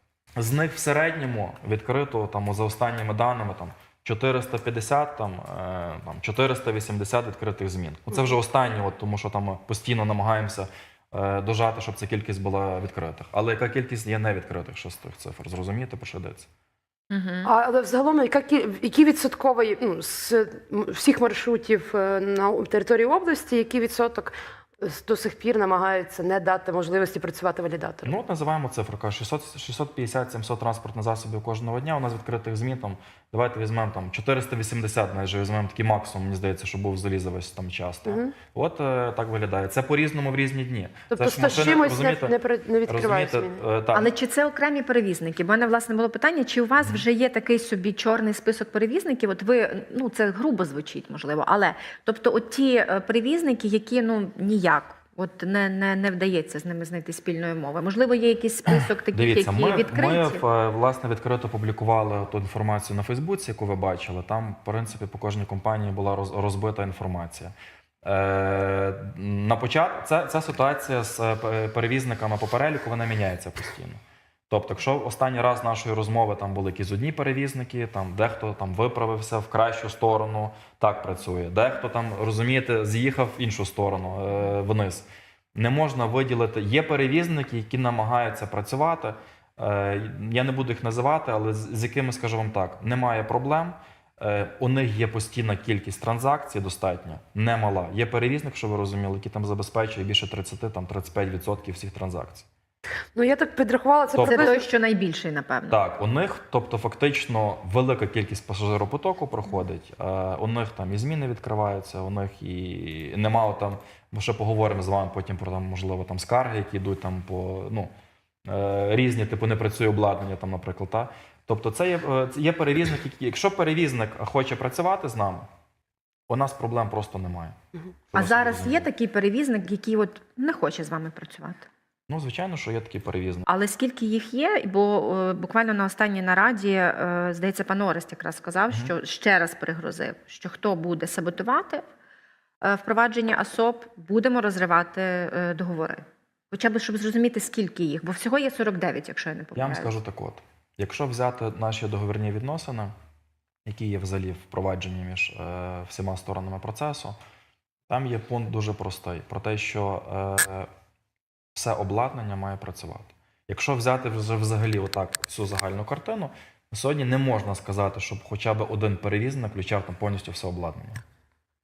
з них в середньому відкрито там за останніми даними там 450, там, е, там 480 відкритих змін. Ну, Це вже останні, от, тому що там ми постійно намагаємося е, дожати, щоб ця кількість була відкритих. Але яка кількість є невідкритих що з тих цифр? Зрозумієте, про що йдеться? Угу. А, але взагалом, яка кі- який відсотковий ну, з всіх маршрутів е, на території області, який відсоток до сих пір намагаються не дати можливості працювати валідатором? Ну, от називаємо цифру. кажу, 600 650-700 транспортних засобів кожного дня. У нас відкритих змін там. Давайте візьмемо там 480, навіть візьмемо такий максимум, мені здається, що був взагалі за весь там час. так. Мгм. От е, так виглядає. Це по-різному в різні дні. Тобто це ж машини, чимось не, не, не відкривають зміни. е, так. Але чи це окремі перевізники? Бо мене власне було питання, чи у вас вже є такий собі чорний список перевізників? От ви ну це грубо звучить, можливо, але тобто, от ті е, перевізники, які ну ніяк. От не, не, не вдається з ними знайти спільної мови. Можливо, є якийсь список таких, Дивіться, які ми, відкриті. ми власне відкрито публікували ту інформацію на Фейсбуці, яку ви бачили. Там, в принципі, по кожній компанії була роз- розбита інформація. Е, на початку це, ця ситуація з е, перевізниками по переліку вона міняється постійно. Тобто, якщо останній раз нашої розмови там були якісь одні перевізники, там дехто там виправився в кращу сторону, так працює. Дехто там, розумієте, з'їхав в іншу сторону е, вниз. Не можна виділити. Є перевізники, які намагаються працювати. Е, я не буду їх називати, але з, з якими скажу вам так, немає проблем. Е, у них є постійна кількість транзакцій достатня, немала. Є перевізник, що ви розуміли, який там забезпечує більше 30 там 35% всіх транзакцій. Ну я так підрахувала це Тобто- Це той, що найбільший, напевно. Так, у них, тобто, фактично, велика кількість пасажиропотоку проходить. Е, у них там і зміни відкриваються, у них і немає там. Ми ще поговоримо з вами потім про там, можливо, там скарги, які йдуть там по ну, е, різні, типу, не працює обладнання, там, наприклад. Та? Тобто, це є, е, це є перевізник, який, якщо перевізник хоче працювати з нами, у нас проблем просто немає. Мгм. Щоб А зараз є такий перевізник, який от не хоче з вами працювати. Ну, звичайно, що є такі перевізники. Але скільки їх є? Бо е, буквально на останній нараді, е, здається, пан Орест якраз сказав, Мгм. що ще раз пригрозив, що хто буде саботувати е, впровадження АСОП, будемо розривати е, договори. Хоча б щоб зрозуміти, скільки їх, бо всього є 49, якщо я не Я вам помиляюсь. скажу так от: якщо взяти наші договірні відносини, які є взагалі впроваджені між е, всіма сторонами процесу, там є пункт дуже простий про те, що е, все обладнання має працювати. Якщо взяти вже взагалі отак всю загальну картину, на сьогодні не можна сказати, щоб хоча б один перевізник включав там повністю все обладнання.